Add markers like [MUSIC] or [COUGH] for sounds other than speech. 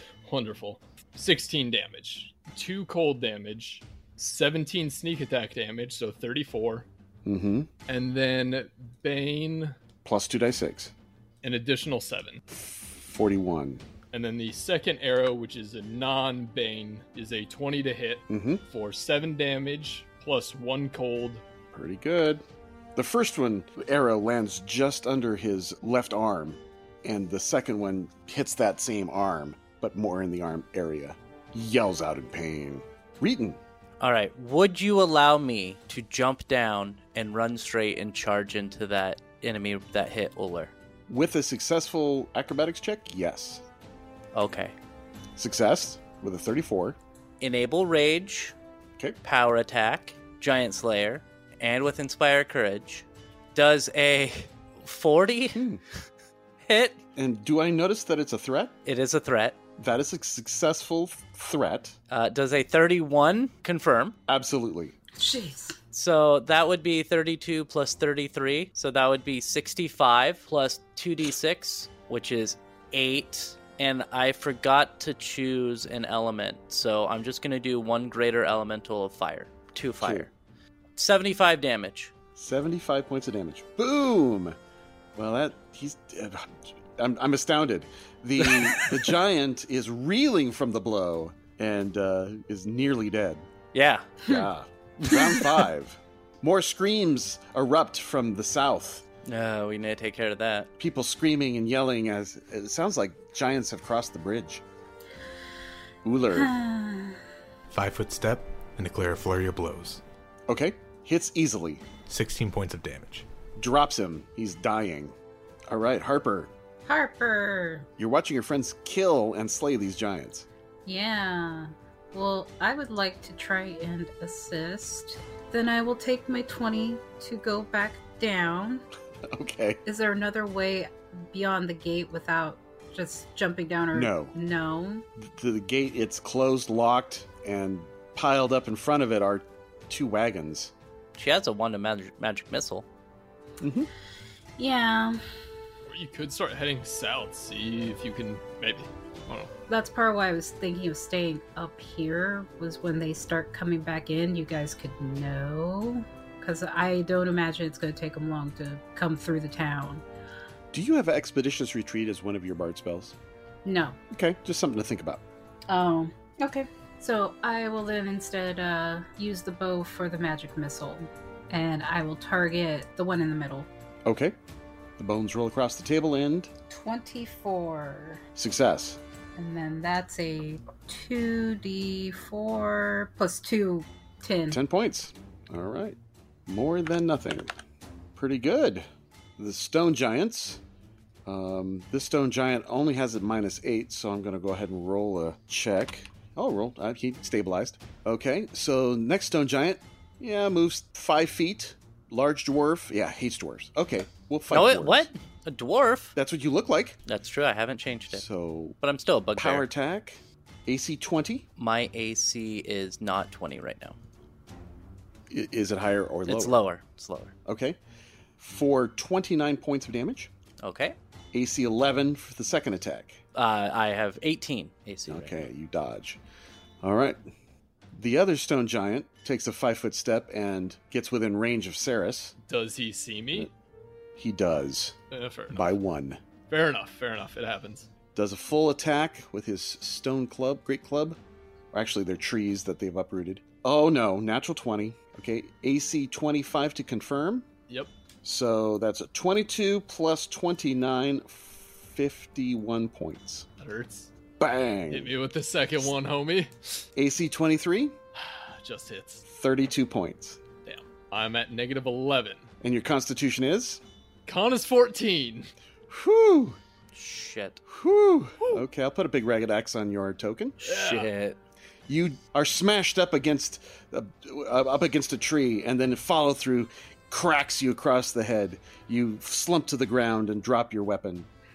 Wonderful. 16 damage, 2 cold damage, 17 sneak attack damage, so 34. Mm hmm. And then Bane, Plus two die six. an additional 7. 41. And then the second arrow, which is a non Bane, is a 20 to hit Mm hmm. for 7 damage plus 1 cold. Pretty good. The first one, arrow lands just under his left arm, and the second one hits that same arm, but more in the arm area. Yells out in pain. Reeton, All right. Would you allow me to jump down and run straight and charge into that enemy that hit Uller? with a successful acrobatics check? Yes. Okay. Success with a 34. Enable rage, Okay. power attack, giant slayer, and with inspire courage. Does a [LAUGHS] 40 Hmm. hit? And do I notice that it's a threat? It is a threat. That is a successful th- threat. Uh, does a 31 confirm? Absolutely. Jeez. So that would be 32 plus 33. So that would be 65 plus 2d6, which is 8. And I forgot to choose an element. So I'm just going to do one greater elemental of fire. Two fire. 75 damage. 75 points of damage. Boom! Well, that he's I'm, I'm astounded. The the giant is reeling from the blow and uh, is nearly dead. Yeah. Yeah. Round 5. More screams erupt from the south. No, we need to take care of that. People screaming and yelling as it sounds like giants have crossed the bridge. Uller Five foot step and declare a flurry of blows. Okay. Hits easily. 16 points of damage. Drops him. He's dying. All right, Harper. Harper. You're watching your friends kill and slay these giants. [LAUGHS] Yeah. Well, I would like to try and assist. Then I will take my 20 to go back down. Okay. Is there another way beyond the gate without Just jumping down or No. No. The, the gate, it's closed, locked, and piled up in front of it are two wagons. She has a wand of magic, magic missile. Yeah, Or you could start heading south, see if you can maybe. I don't know. that's part why I was thinking of staying up here was when they start coming back in. You guys could know because I don't imagine it's going to take them long to come through the town. Do you have Expeditious Retreat as one of your bard spells? No. Okay, just something to think about. Oh. Okay. So I will then instead uh, use the bow for the magic missile, and I will target the one in the middle. Okay. The bones roll across the table and Twenty-four. success. And then that's a 2d4 plus 2, 10. 10 points. All right. More than nothing. Pretty good. The stone giants. Um, this stone giant only has a minus eight, so I'm going to go ahead and roll a check. Oh, roll. Uh, he stabilized. Okay, so next stone giant. Yeah, moves five feet. Large dwarf. Yeah, hates dwarves. Okay, we'll fight. no, Oh, wait, dwarves. what? A dwarf? That's what you look like. That's true. I haven't changed it, So, but I'm still a bugbear. power attack. AC 20. My AC is not 20 right now. I- Is it higher or lower? It's lower. It's lower. Okay. For 29 points of damage. Okay. AC 11 for the second attack. Uh, I have 18 AC. right Okay, you dodge. All right. The other stone giant takes a five foot step and gets within range of Saris. Does he see me? He does Uh, fair enough. by one. Fair enough. Fair enough. It happens. Does a full attack with his stone club, great club. Or actually, they're trees that they've uprooted. Oh no, natural 20. Okay, AC 25 to confirm. Yep. So that's a 22 plus 29, 51 points. That hurts. Bang! Hit me with the second one, homie. AC 23, Just hits. 32 points. Damn. I'm at negative 11. And your constitution is? Con is 14. Whew! now. Shit. Whew! Okay, I'll put a big ragged axe on your token. Shit. You are smashed up against uh, up against a tree, and then follow through cracks you across the head. You slump to the ground and drop your weapon.